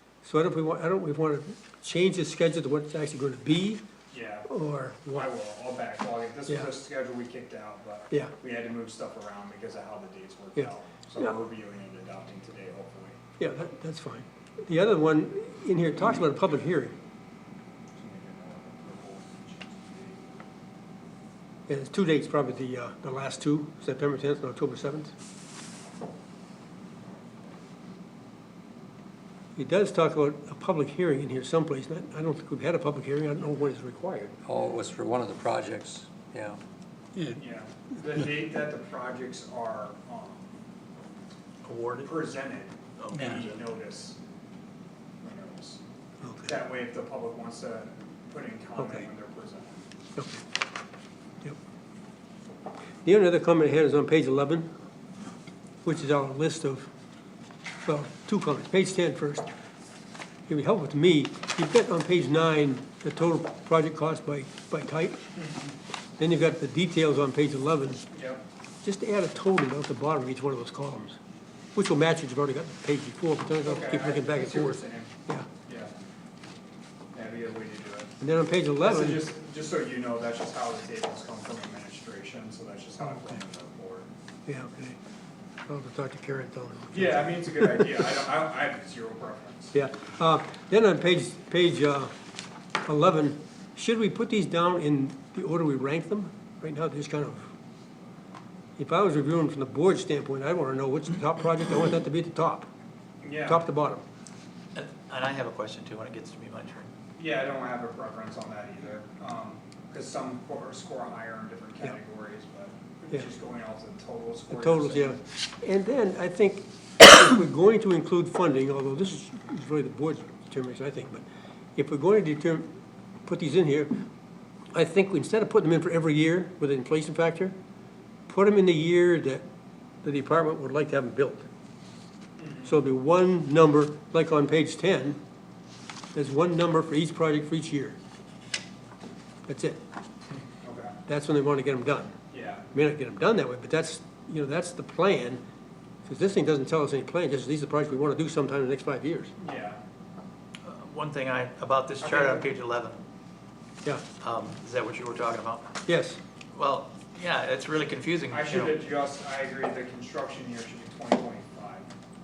So I don't, know if we want, I don't, know if we wanna change the schedule to what it's actually gonna be, Yeah, or I what? will, I'll backlog it. This was Oh. Yeah. a schedule we kicked out, but Yeah, we had to move stuff around because of how the dates worked Yeah. out. So Yeah. we're reviewing and adopting today, hopefully. yeah, that, that's fine. The other one in here talks about a public hearing, So maybe I'll- and it's two dates, probably the, uh, the last two, September tenth and October seventh. It does talk about a public hearing in here someplace, and I I don't think we've had a public hearing, I don't know what is required. Oh, it was for one of the projects, yeah. Yeah, the date that the projects are, um, Awarded. presented, Yeah. the notice. renewals. Okay. That way, if the public wants to put in Okay. comment when they're presented. Yep. Yep. The only other comment I had is on page 11, which is our list of, well, two comments, page 10 first. It'd be helpful to me, you've got on page nine, the total project cost by, by type. Then you've got the details on page 11, Yep. just add a total down at the bottom of each one of those columns, which will match what you've already got the page before, but then I'll Okay, keep I- looking back I and see what you're forth. saying. Yeah, Yeah. That'd be a way to do it. and then on page So 11, just, just so you know, that's just how the tables come from administration, so that's just how I put in the report. yeah, okay. I'll have to talk to Karen, tell her. Yeah, I mean, it's a good idea. I don't, I don't, I have zero preference. Yeah, uh, then on page, page uh, eleven, should we put these down in the order we rank them? Right now, just kind of, if I was reviewing from the board standpoint, I'd wanna know which the top project, I want that to be at the top, top Yeah, to bottom. And and I have a question too, when it gets to be my turn. yeah, I don't have a preference on that either, um, cause some score, score higher in different Yeah. categories, but Yeah. just going off the total The score. totals, yeah. you're saying- And then, I think, if we're going to include funding, although this is is really the board's determination, I think, but if we're going to determine, put these in here, I think instead of putting them in for every year with an inflation factor, put them in the year that the department would like to have them built. So it'll be one number, like on page ten, there's one number for each project for each year. That's it. Okay, That's when they want to get them done yeah, may not get them done that way, but that's, you know, that's the plan, because this thing doesn't tell us any plan, just these are the projects we want to do sometime in the next five years. yeah, Uh, One thing I, about this chart on Okay. page 11, Yeah, um, is that what you were talking about? yes, Well, yeah, it's really confusing, I you should know. adjust, I agree, the construction year should be twenty twenty-five,